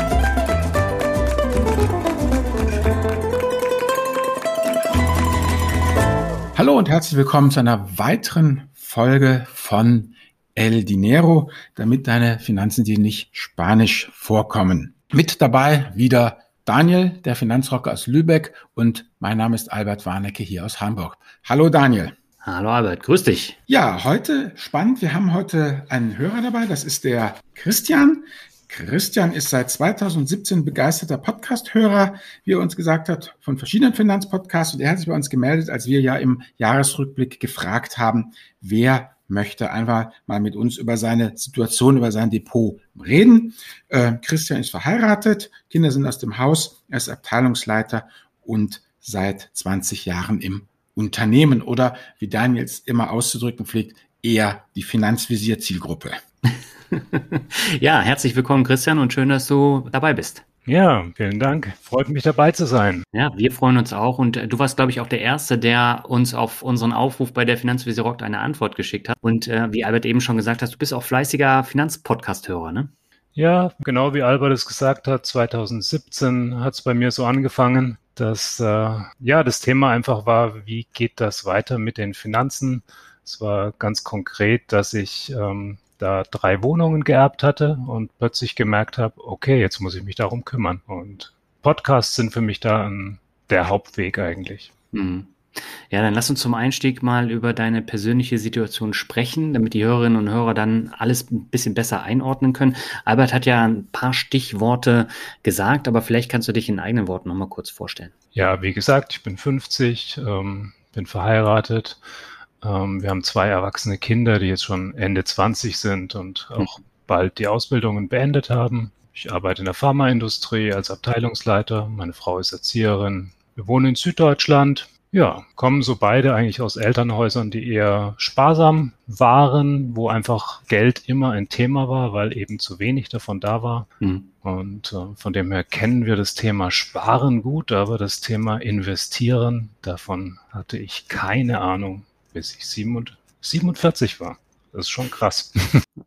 Hallo und herzlich willkommen zu einer weiteren Folge von El Dinero, damit deine Finanzen dir nicht spanisch vorkommen. Mit dabei wieder Daniel, der Finanzrocker aus Lübeck und mein Name ist Albert Warnecke hier aus Hamburg. Hallo Daniel. Hallo Albert, grüß dich. Ja, heute spannend. Wir haben heute einen Hörer dabei, das ist der Christian. Christian ist seit 2017 begeisterter Podcast-Hörer, wie er uns gesagt hat, von verschiedenen Finanzpodcasts. Und er hat sich bei uns gemeldet, als wir ja im Jahresrückblick gefragt haben, wer möchte einfach mal mit uns über seine Situation, über sein Depot reden. Äh, Christian ist verheiratet, Kinder sind aus dem Haus, er ist Abteilungsleiter und seit 20 Jahren im Unternehmen oder wie Daniel es immer auszudrücken pflegt, eher die Finanzvisier-Zielgruppe. ja, herzlich willkommen Christian und schön, dass du dabei bist. Ja, vielen Dank. Freut mich dabei zu sein. Ja, wir freuen uns auch. Und äh, du warst, glaube ich, auch der Erste, der uns auf unseren Aufruf bei der Finanzvisier Rockt eine Antwort geschickt hat. Und äh, wie Albert eben schon gesagt hat, du bist auch fleißiger Finanzpodcast-Hörer, ne? Ja, genau wie Albert es gesagt hat, 2017 hat es bei mir so angefangen, dass äh, ja das Thema einfach war, wie geht das weiter mit den Finanzen? Es war ganz konkret, dass ich ähm, da drei Wohnungen geerbt hatte und plötzlich gemerkt habe, okay, jetzt muss ich mich darum kümmern. Und Podcasts sind für mich da ein, der Hauptweg eigentlich. Mhm. Ja, dann lass uns zum Einstieg mal über deine persönliche Situation sprechen, damit die Hörerinnen und Hörer dann alles ein bisschen besser einordnen können. Albert hat ja ein paar Stichworte gesagt, aber vielleicht kannst du dich in eigenen Worten nochmal kurz vorstellen. Ja, wie gesagt, ich bin 50, ähm, bin verheiratet, wir haben zwei erwachsene Kinder, die jetzt schon Ende 20 sind und auch mhm. bald die Ausbildungen beendet haben. Ich arbeite in der Pharmaindustrie als Abteilungsleiter. Meine Frau ist Erzieherin. Wir wohnen in Süddeutschland. Ja, kommen so beide eigentlich aus Elternhäusern, die eher sparsam waren, wo einfach Geld immer ein Thema war, weil eben zu wenig davon da war. Mhm. Und äh, von dem her kennen wir das Thema Sparen gut, aber das Thema Investieren, davon hatte ich keine Ahnung bis ich 47 war. Das ist schon krass.